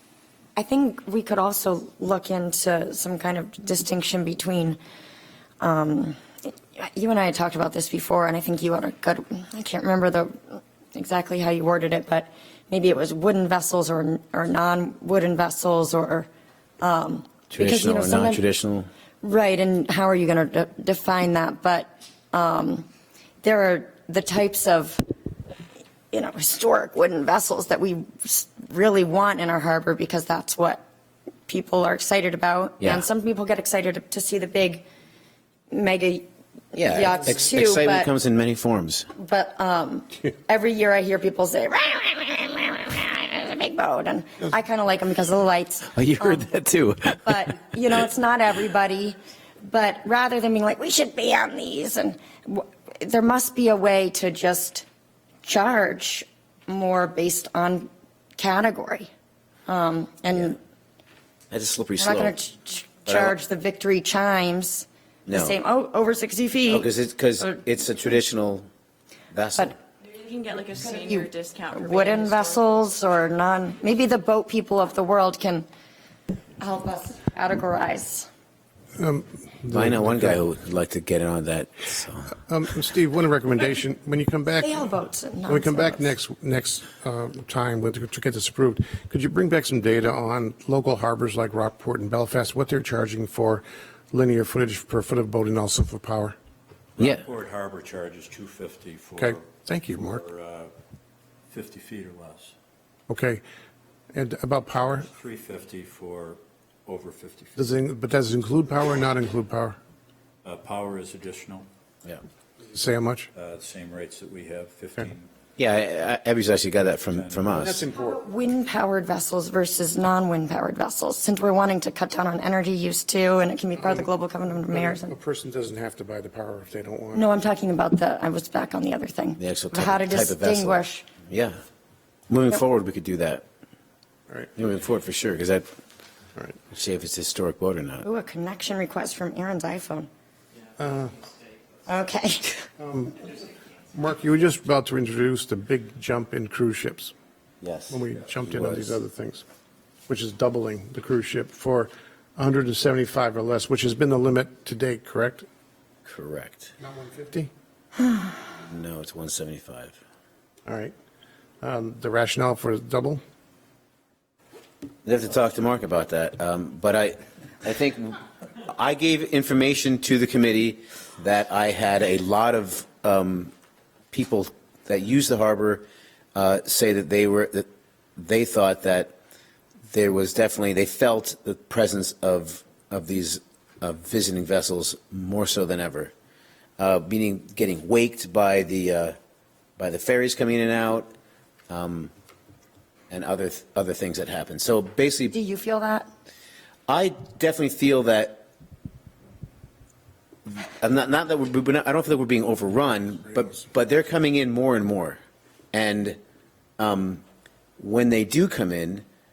I think we could also look into some kind of distinction between, um, you and I had talked about this before, and I think you had a good, I can't remember the, exactly how you worded it, but maybe it was wooden vessels or, or non-wooden vessels or, um, because, you Traditional know, or sometimes- non-traditional? Right, and how are you going to define that? But um, there are the types of, you know, historic wooden vessels that we s- really want in our harbor because that's what people are excited about. Yeah. And some people get excited to- to see the big mega Yeah, yachts ex- too. excitement but- comes in many forms. But um, every year I hear people say, it's a big boat. And I kind of like them because of the lights Oh, you heard that too. Um, but you know it's not everybody but rather than being like we should be on these and w- there must be a way to just charge more based on category um, and That's a slippery we're not going slope. to ch- But I- charge the victory chimes the No. same oh over 60 feet Oh, because it's, because Or- it's a traditional vessel. but You can get like a senior you discount. for being wooden historic. vessels or non maybe the boat people of the world can help us categorize I know one guy who would like to get in on that, so. Um, Steve, one recommendation, when you come back, sail boats and when we come back non-sailboats. next, next uh, time with- to get this approved, could you bring back some data on local harbors like Rockport and Belfast, what they're charging for linear footage per foot of boat and also for power? Yeah, Port Harbor charges 250 for. Okay, thank you, Mark. for, uh, 50 feet or less, Okay, and about power, 350 for over 50 feet. does it, but does it include power or not include power? Uh, Power is additional, yeah. Say how much? uh, same rates that we have, 15. Yeah, I- I- Abby's actually got that from, from us. important. wind-powered vessels versus non-wind-powered vessels, since we're wanting to cut down on energy use too, and it can be part of the global covenant of mayors. A and- person doesn't have to buy the power if they don't want. No, I'm talking about the, I was back on the other thing. The actual type How to of type of vessel. distinguish. Yeah. Moving Yep. forward, we could do that. All right, Moving forward, for sure, because I'd all right. see if it's a historic boat or not. Ooh, a connection request from Aaron's iPhone. Uh, Okay. Um, Mark, you were just about to introduce the big jump in cruise ships Yes. when we jumped in on these Was. other things, which is doubling the cruise ship for 175 or less, which has been the limit to date, correct? Correct. Not 150? No, it's 175. All right. Um, The rationale for double? I'd have to talk to Mark about that. Um, But I, I think I gave information to the committee that I had a lot of um, people that use the harbor uh, say that they were, that they thought that there was definitely, they felt the presence of, of these uh, visiting vessels more so than ever. Uh, Meaning getting waked by the, uh, by the ferries coming in and out um, and other, th- other things that happen. So basically. Do you feel that? I definitely feel that, I'm not, not that we're, we're not- I don't feel that we're being overrun, but, but they're coming in more and more. And um, when they do come in,